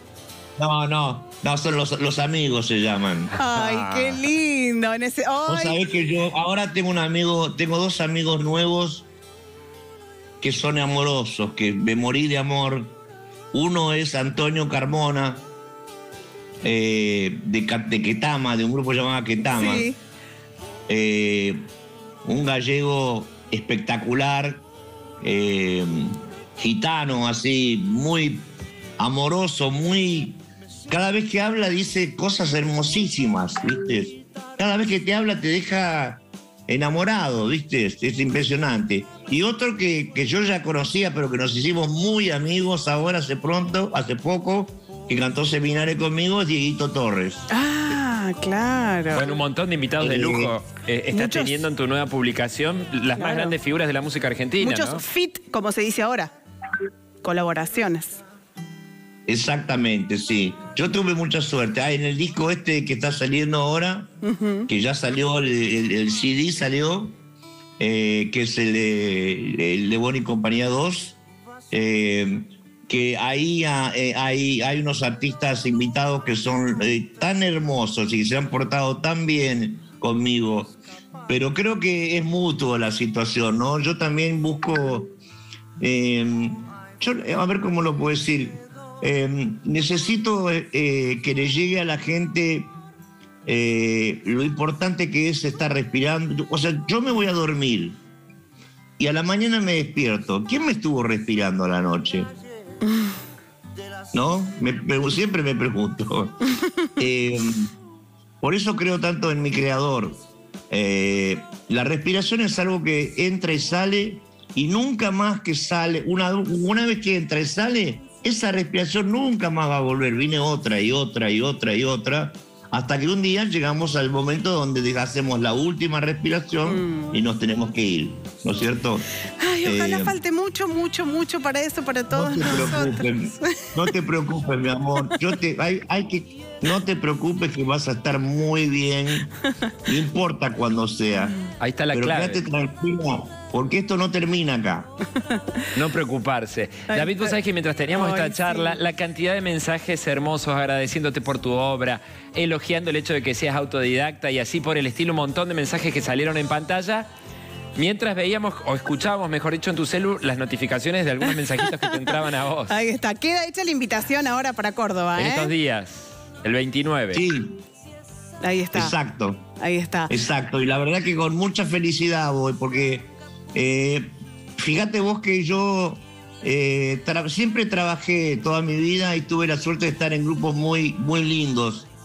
No, no, no, son los, los amigos se llaman. ay, qué lindo. En ese, Vos sabés que yo ahora tengo un amigo, tengo dos amigos nuevos que son amorosos, que me morí de amor. Uno es Antonio Carmona, eh, de, de Quetama, de un grupo llamado Quetama. sí. Eh, un gallego espectacular, eh, gitano, así, muy amoroso, muy... Cada vez que habla dice cosas hermosísimas, ¿viste? Cada vez que te habla te deja enamorado, ¿viste? Es impresionante. Y otro que, que yo ya conocía, pero que nos hicimos muy amigos ahora hace pronto, hace poco, que cantó seminario conmigo, es Dieguito Torres. Ah, claro. Bueno, un montón de invitados de Eh, lujo. Eh, estás muchos- teniendo en tu nueva publicación las más grandes figuras de la música argentina, Muchos ¿no? fit, como se dice ahora. Colaboraciones. Exactamente, sí. Yo tuve mucha suerte. Ah, en el disco este que está saliendo ahora, que ya salió, el, el- el CD salió, eh, que es el de, el de Bonnie Compañía 2, eh, que ahí ah, eh, hay, hay unos artistas invitados que son tan hermosos y se han portado tan bien conmigo. Pero creo que es mutuo la situación, ¿no? Yo también busco, yo, a ver cómo lo puedo decir, eh, necesito eh, que le llegue a la gente eh, lo importante que es estar respirando. O sea, yo me voy a dormir y a la mañana me despierto. ¿Quién me estuvo respirando a la noche? ¿No? Me- me- siempre me pregunto. Eh, por eso creo tanto en mi creador. Eh, la respiración es algo que entra y sale y nunca más que sale. Una, una vez que entra y sale, esa respiración nunca más va a volver. Viene otra y otra y otra y otra. Hasta que un día llegamos al momento donde hacemos la última respiración y nos tenemos que ir. ¿No es cierto? Ay, ojalá Eh, falte mucho, mucho, mucho para eso, para todos no te nosotros. no te preocupes, mi amor. Yo te, hay, hay que, no te preocupes que vas a estar muy bien. No importa cuándo sea. Ahí está la Pero clave. quédate tranquila, porque esto no termina acá. No preocuparse. Ay, David, vos sabés que mientras teníamos Ay, esta charla, sí. la cantidad de mensajes hermosos agradeciéndote por tu obra, elogiando el hecho de que seas autodidacta y así por el estilo, un montón de mensajes que salieron en pantalla. Mientras veíamos o escuchábamos, mejor dicho, en tu celu las notificaciones de algunos mensajitos que te entraban a vos Ahí está. Queda hecha la invitación ahora para Córdoba, en estos ¿eh? días, el 29. Sí, Ahí está. exacto. Ahí está. Exacto, y la verdad que con mucha felicidad voy, porque eh, fíjate vos que yo eh, tra- siempre trabajé toda mi vida y tuve la suerte de estar en grupos muy, muy lindos.